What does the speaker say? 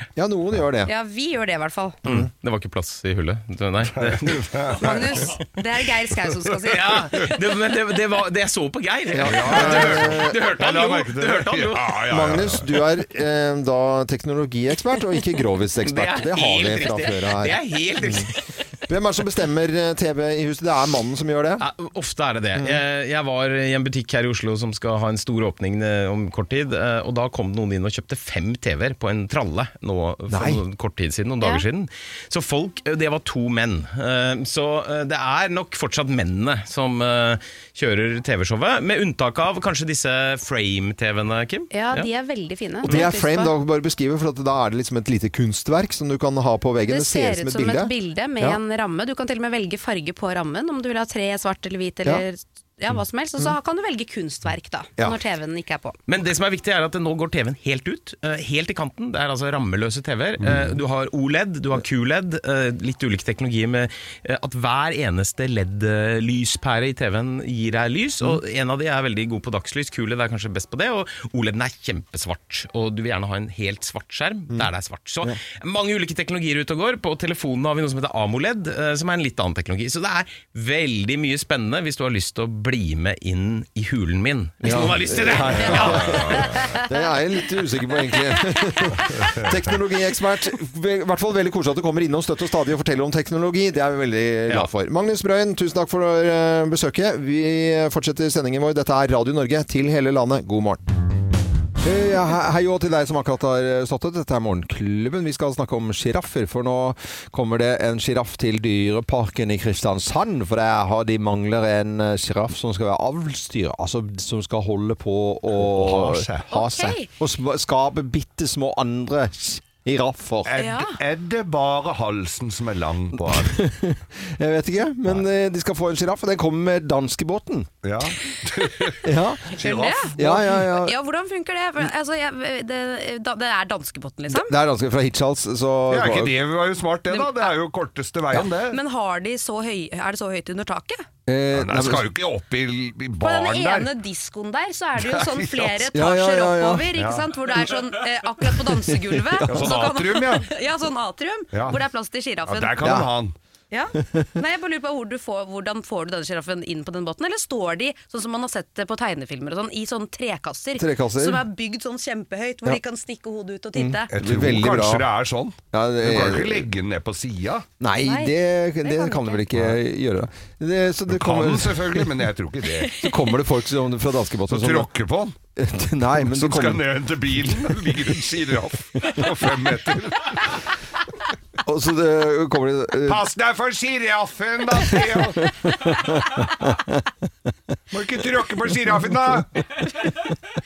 Ja, noen gjør det. Ja, vi gjør det i hvert fall. Mm. Det var ikke plass i hullet. Nei. det- Magnus, det er Geir Skau som skal si det. Ja, det, men det, det, var, det jeg så på Geir. Ja. Du, hørte, du hørte han Ja, la lo. merke til Du det. hørte han lo. Magnus, du er eh, da teknologiekspert og ikke grovisekspert. Det, har vi fra før av Det her. er helt riktig. Hvem er det som bestemmer eh, TV i huset? Det er mannen som gjør det? Ja, ofte er det det. Jeg, jeg var i en butikk her i Oslo som skal ha en stor åpning eh, om kort tid, eh, og da kom det noen inn og kjøpte fem TV-er på en tralle nå for Nei. noen kort tid siden, noen dager Ja. siden. Så folk, eh, det var to menn. Eh, Så eh, det er nok fortsatt mennene som eh, kjører TV-showet, med unntak av kanskje disse frame-TV-ene, Kim? Ja, de er veldig fine. Og det er Pris på. frame, da bare beskrive, for at da er det liksom et lite kunstverk som du kan ha på veggen. Det ser ut som et bilde med Ja. en ramme. Du kan til og med velge farge på rammen, om du vil ha tre, svart eller hvit eller ja, hva som helst. Og så kan du velge kunstverk, da, Ja. når TV-en ikke er på. Men det som er viktig er at nå går TV-en helt ut, eh, helt i kanten. Det er altså rammeløse TV-er. Eh, Du har OLED, du har QLED, eh, litt ulike teknologier med eh, at hver eneste LED-lyspære i TV-en gir deg lys, og en av de er veldig god på dagslys. QLED er kanskje best på det, og OLED-en er kjempesvart, og du vil gjerne ha en helt svart skjerm der det er svart. Så mange ulike teknologier ute og går. På telefonen har vi noe som heter AMOLED, eh, som er en litt annen teknologi. Så det er veldig mye spennende hvis du har lyst til å bli med inn i hulen min, hvis Ja. noen har lyst til det. Ja, ja, Ja. Det er jeg litt usikker på, egentlig. Teknologiekspert. I hvert fall veldig koselig at du kommer innom støtt og stadig og forteller om teknologi. Det er vi veldig glad for. Magnus Brøyen, tusen takk for eh, besøket. Vi fortsetter sendingen vår. Dette er Radio Norge til hele landet. God morgen. Eh, Ja, he- hei og til deg som akkurat har eh, stått opp. Dette er Morgenklubben. Vi skal snakke om sjiraffer, for nå kommer det en sjiraff til Dyreparken i Kristiansand. For der har de mangler en eh, sjiraff som skal være avlsdyr, altså som skal holde på å Ha seg. ha seg. Ok. Og sm- skape bitte små andre sjiraffer. Er, er det bare halsen som er lang på han? Jeg vet ikke, men eh, de skal få en sjiraff, og den kommer med danskebåten. Ja. ja. Skjønner jeg? Ja, ja, ja. ja, hvordan funker det? For, altså, jeg, det, da- det er danskebåten, liksom? Det er danske fra Hirtshals, så Det er ikke det vi var jo smart, det da. Det er jo korteste veien, det. Men har de så høy, er det så høyt under taket? Eh, Den skal jo ikke opp i, i På den baren ene der. diskoen der så er det jo Nei, sånn flere altså. etasjer Ja, ja, ja, ja. oppover, ikke Ja. sant? Hvor det er sånn eh, akkurat på dansegulvet. Ja, sånn så kan- atrium, ja. ja, sånn atrium, Ja. hvor det er plass til sjiraffen. Ja, der kan man ha den. Ja. Nei, jeg bare lurer på hvor du får, Hvordan får du denne sjiraffen inn på den båten? Eller står de, sånn som man har sett det på tegnefilmer, og sånn, i sånne trekasser, Trekasser. som er bygd sånn kjempehøyt, hvor Ja. de kan stikke hodet ut og titte? Mm, Jeg tror Mm. Veldig bra. kanskje det er sånn. Ja, det- du kan ikke legge den ned på sida. Nei, Nei, det, det, kan du vel ikke gjøre. Det, så det Kan selvfølgelig, men jeg tror ikke det. Så kommer det folk som, fra danskebåten Så tråkker på den. den? Nei, men Så det skal kommer, den ned til bilen, og ligger en sjiraff på fem meter. og så det, kommer det eh, Pass deg for sjiraffen, da, Theo! Må ikke tråkke på sjiraffen, da!